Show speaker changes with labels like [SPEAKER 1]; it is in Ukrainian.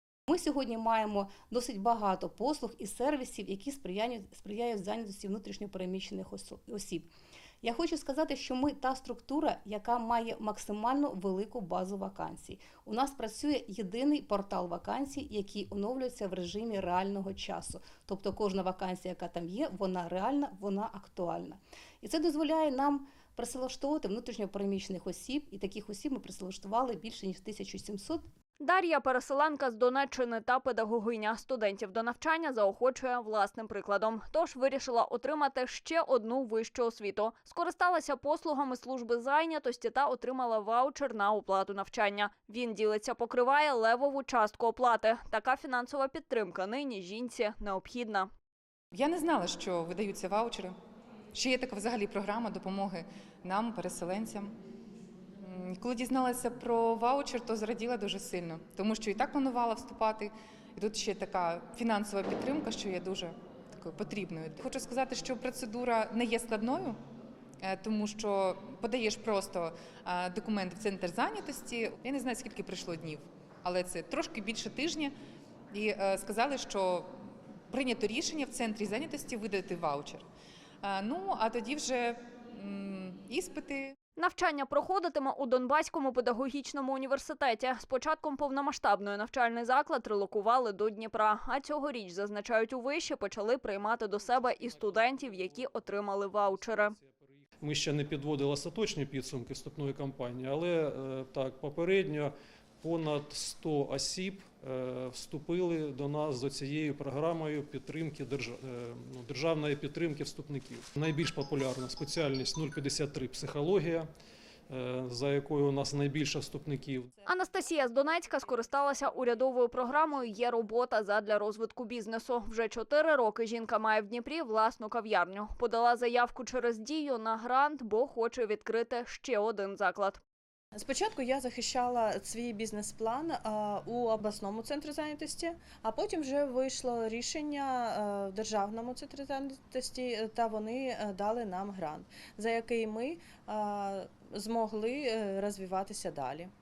[SPEAKER 1] Ми сьогодні маємо досить багато послуг і сервісів, які сприяють, сприяють зайнятості внутрішньопереміщених осіб. Я хочу сказати, що ми та структура, яка має максимально велику базу вакансій. У нас працює єдиний портал вакансій, який оновлюється в режимі реального часу. Тобто кожна вакансія, яка там є, вона реальна, вона актуальна. І це дозволяє нам працевлаштовувати внутрішньопереміщених осіб, і таких осіб ми працевлаштували більше ніж 1700
[SPEAKER 2] Дар'я переселенка з Донеччини та педагогиня студентів до навчання заохочує власним прикладом. Тож вирішила отримати ще одну вищу освіту. Скористалася послугами служби зайнятості та отримала ваучер на оплату навчання. Він ділиться, покриває левову частку оплати. Така фінансова підтримка нині жінці необхідна.
[SPEAKER 3] Я не знала, що видаються ваучери. Що є така взагалі програма допомоги нам, переселенцям. Коли дізналася про ваучер, то зраділа дуже сильно, тому що і так планувала вступати. І тут ще така фінансова підтримка, що є дуже такою потрібною. Хочу сказати, що процедура не є складною, е, тому що подаєш просто е, документ в центр зайнятості. Я не знаю, скільки пройшло днів, але це трошки більше тижня. І е, сказали, що прийнято рішення в центрі зайнятості видати ваучер. Ну а тоді вже іспити.
[SPEAKER 2] Навчання проходитиме у Донбаському педагогічному університеті. З початком повномасштабної навчальний заклад релокували до Дніпра. А цьогоріч, зазначають у виші, почали приймати до себе і студентів, які отримали ваучери.
[SPEAKER 4] Ми ще не підводили остаточні підсумки вступної кампанії, але е, так попередньо понад 100 осіб е, вступили до нас за цією програмою підтримки е, ну, державної підтримки вступників. Найбільш популярна спеціальність 053 психологія, е, за якою у нас найбільше вступників.
[SPEAKER 2] Анастасія з Донецька скористалася урядовою програмою Є робота задля розвитку бізнесу. Вже чотири роки жінка має в Дніпрі власну кав'ярню. Подала заявку через дію на грант, бо хоче відкрити ще один заклад.
[SPEAKER 5] Спочатку я захищала свій бізнес-план у обласному центрі зайнятості, а потім вже вийшло рішення е, в державному центрі зайнятості, е, та вони е, дали нам грант, за який ми змогли розвиватися далі.